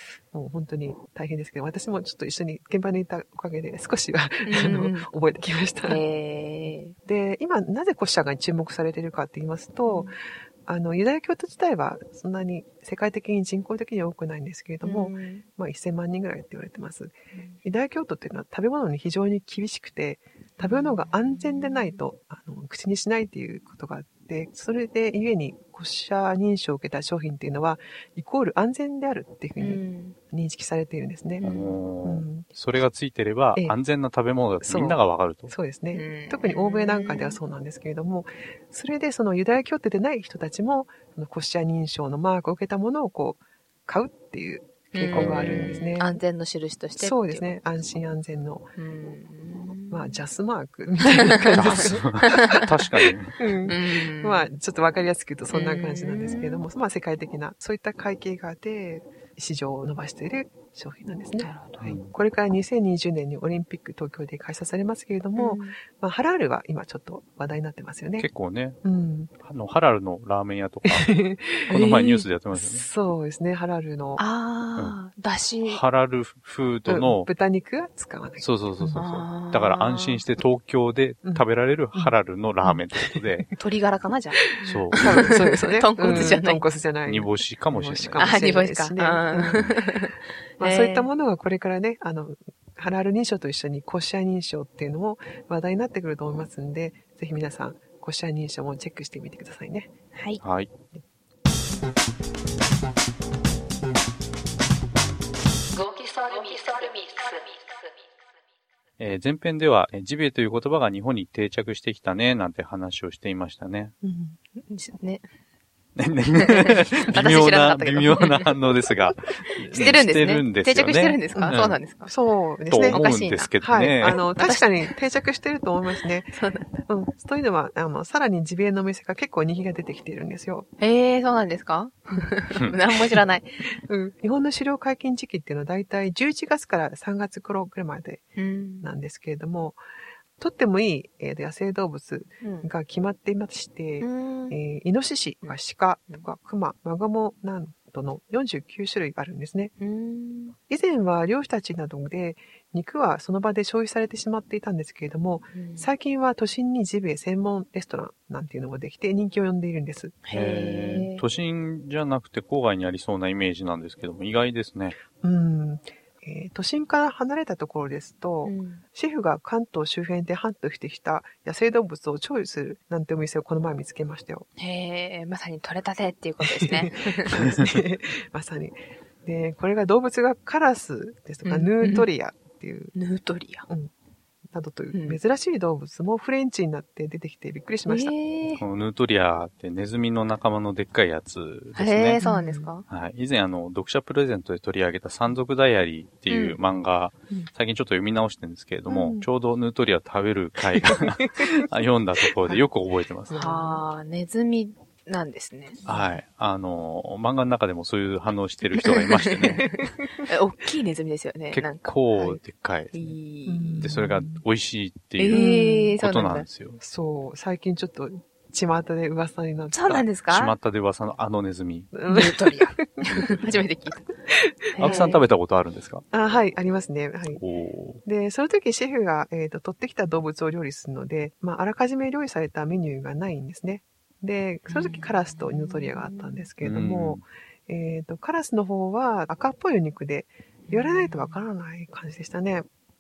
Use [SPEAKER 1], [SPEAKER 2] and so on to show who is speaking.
[SPEAKER 1] もう本当に大変ですけど私もちょっと一緒に現場にいたおかげで少しはあ
[SPEAKER 2] う
[SPEAKER 1] の
[SPEAKER 2] ん
[SPEAKER 1] 覚えてきました。
[SPEAKER 2] え
[SPEAKER 1] で今なぜコッシャーが注目されているかって言います
[SPEAKER 2] ー
[SPEAKER 1] と、あのユダヤ教徒自体はそんなに世界的に人口的には多くないんですけれども、
[SPEAKER 2] うん
[SPEAKER 1] まあ、1000万人ぐらいって言われてます。ユダヤ教徒っていうのは食べ物に非常に厳しくて食べ物が安全でないとあの口にしないっていうことがあってそれで故にコッシャー認証を受けた商品っていうのはイコール安全であるっていうふ
[SPEAKER 2] う
[SPEAKER 1] うに
[SPEAKER 2] ん
[SPEAKER 1] 認識されているんですね。う
[SPEAKER 3] おー
[SPEAKER 1] ん、
[SPEAKER 3] それがついてれば
[SPEAKER 1] ええ
[SPEAKER 3] 安全な食べ物だってみんながわかると。
[SPEAKER 1] そうですね、
[SPEAKER 2] うん
[SPEAKER 1] 特に欧米なんかではそうなんですけれども、それでそのユダヤ教徒でない人たちも、そのコシア認証のマークを受けたものをこう、買うっていう傾向があるんですね
[SPEAKER 2] う。安全の印としてってい
[SPEAKER 1] そうですね。安心安全の、
[SPEAKER 2] うん
[SPEAKER 1] まあ、ジャスマークみたいな感じです
[SPEAKER 3] 確かに。
[SPEAKER 1] うん
[SPEAKER 2] うん
[SPEAKER 1] まあ、ちょっとわかりやすく言うとそんな感じなんですけれども、まあ、世界的な、そういった会計があって、市場を伸ばしている商品なんです
[SPEAKER 2] な
[SPEAKER 1] ね
[SPEAKER 2] る。ほど
[SPEAKER 1] はい、これから2020年にオリンピック東京で開催されますけれども、
[SPEAKER 2] うん
[SPEAKER 1] まあ、ハラールは今ちょっと話題になってますよね。
[SPEAKER 3] 結構ね、
[SPEAKER 1] うん、
[SPEAKER 3] あの、ハラルのラーメン屋 とか、この前ニュースでやってましたよね。
[SPEAKER 1] そうですね、ハラルの
[SPEAKER 2] ああ、だし。
[SPEAKER 3] ハラルフード
[SPEAKER 1] うん
[SPEAKER 3] の、
[SPEAKER 1] 豚肉は使わない。
[SPEAKER 3] そうそうそうそうそう。
[SPEAKER 2] あー
[SPEAKER 3] だから安心して東京で食べられるハラルのラーメンってこと で、
[SPEAKER 2] 鶏ガラかなじゃ
[SPEAKER 3] そう、
[SPEAKER 1] 多分そうですよ ね。
[SPEAKER 2] 豚骨じゃない
[SPEAKER 1] うん豚骨じゃない。
[SPEAKER 3] 煮干しかもしれ
[SPEAKER 1] 煮干し
[SPEAKER 3] ない
[SPEAKER 2] あ。あ、煮
[SPEAKER 1] かもしれな
[SPEAKER 2] 干
[SPEAKER 1] い
[SPEAKER 2] し
[SPEAKER 1] で
[SPEAKER 2] か
[SPEAKER 1] す。ね
[SPEAKER 2] うん
[SPEAKER 1] まあ、
[SPEAKER 2] えー
[SPEAKER 1] そういったものがこれからね、あの、ハラル認証と一緒にコシア認証っていうのも話題になってくると思いますんで、ぜひ皆さん、コシア認証もチェックしてみてくださいね。
[SPEAKER 2] はい。
[SPEAKER 3] はい。えー前編では、えージビエという言葉が日本に定着してきたね、なんて話をしていました ね。
[SPEAKER 2] ね。
[SPEAKER 3] 微
[SPEAKER 2] 私
[SPEAKER 3] 妙
[SPEAKER 2] 知ら
[SPEAKER 3] な、
[SPEAKER 2] なかったけど
[SPEAKER 3] 微妙な反応ですが。
[SPEAKER 2] してるんで
[SPEAKER 3] して
[SPEAKER 2] すね。
[SPEAKER 3] るんですよね
[SPEAKER 2] 定着してるんですか、
[SPEAKER 3] うん
[SPEAKER 2] そうなんですか
[SPEAKER 1] そうです
[SPEAKER 3] と
[SPEAKER 1] ね。
[SPEAKER 3] 思うんですけど
[SPEAKER 1] はい。
[SPEAKER 3] ね。
[SPEAKER 1] あの、確かに定着してると思いますね。
[SPEAKER 2] そうなん
[SPEAKER 1] うん。というのは、あの、さらにジビエのお店が結構人気が出てきているんですよ。
[SPEAKER 2] ええそうなんですか何も知ら ない。
[SPEAKER 1] うん。日本の狩猟解禁時期っていうのは大体11月から3月頃くらいまで
[SPEAKER 2] うん
[SPEAKER 1] なんですけれども、とってもいい、えーと野生動物
[SPEAKER 2] うん
[SPEAKER 1] が決まっていまして、
[SPEAKER 2] うん
[SPEAKER 1] えーイノシシとか鹿とかクマ、マガモなどの49種類あるんですね。
[SPEAKER 2] うん
[SPEAKER 1] 以前は漁師たちなどで肉はその場で消費されてしまっていたんですけれども、最近は都心にジビエ専門レストランなんていうのもできて人気を呼んでいるんです。
[SPEAKER 3] え
[SPEAKER 2] へ
[SPEAKER 3] ー
[SPEAKER 2] ー
[SPEAKER 3] 都心じゃなくて郊外にありそうなイメージなんですけども、意外ですね。
[SPEAKER 1] うん。えー都心から離れたところですと、
[SPEAKER 2] うん
[SPEAKER 1] シェフが関東周辺でハントしてきた野生動物を調理するなんてお店をこの前見つけ ましたよ。
[SPEAKER 2] へえまさに取れたてっていうことです ね。
[SPEAKER 1] まさに。で、これが動物がカラスですとか、
[SPEAKER 2] うん
[SPEAKER 1] ヌートリアっていう、
[SPEAKER 2] ヌートリア。
[SPEAKER 1] などといううん珍しい動物もフレンチになって出てきてびっくりしました。
[SPEAKER 2] え
[SPEAKER 3] このヌートリアってネズミの仲間のでっかいやつです
[SPEAKER 2] へ
[SPEAKER 3] ね
[SPEAKER 2] え。そうなんですか、
[SPEAKER 3] はい。以前、あの、読者プレゼントで取り上げた山賊ダイアリーっていう漫画、
[SPEAKER 1] うん
[SPEAKER 3] 最近ちょっと読み直してるんですけれども、
[SPEAKER 1] うん
[SPEAKER 3] ちょうどヌートリアを食べる回が 読んだところでよく覚えてます。
[SPEAKER 1] う ん
[SPEAKER 2] はあ、ネズミなんですね。
[SPEAKER 3] はい。あの、漫画の中でもそういう反応してる人がいましてね、
[SPEAKER 2] え大きいネズミですよね。な
[SPEAKER 3] 結
[SPEAKER 2] んか。
[SPEAKER 3] 構でっかいです
[SPEAKER 2] い
[SPEAKER 3] ね、
[SPEAKER 2] い。
[SPEAKER 3] で、それが美味しいっていう
[SPEAKER 2] ええ
[SPEAKER 3] こ
[SPEAKER 2] そう
[SPEAKER 3] と
[SPEAKER 2] な
[SPEAKER 3] なんん
[SPEAKER 2] だ
[SPEAKER 3] で。すよ。
[SPEAKER 1] そう、最近ちょっと巷で噂になった。
[SPEAKER 2] そうなんですか
[SPEAKER 3] しまったで噂のあのネズミ。
[SPEAKER 1] うん
[SPEAKER 2] ヌートリア。 初めて聞いた。
[SPEAKER 3] 青木さん食
[SPEAKER 2] べ
[SPEAKER 3] べたことあるんですか
[SPEAKER 1] あはい、ありますね。はい。
[SPEAKER 3] おお
[SPEAKER 1] で、その時シェフが、えーと取ってきた動物を料理するので、まあ、あらかじめ料理されたメニューがないんですね。で、その時カラスとニュートリアがあったんですけれども、えーとカラスの方は赤っぽいお肉で、言われないとわからない感じでしたね。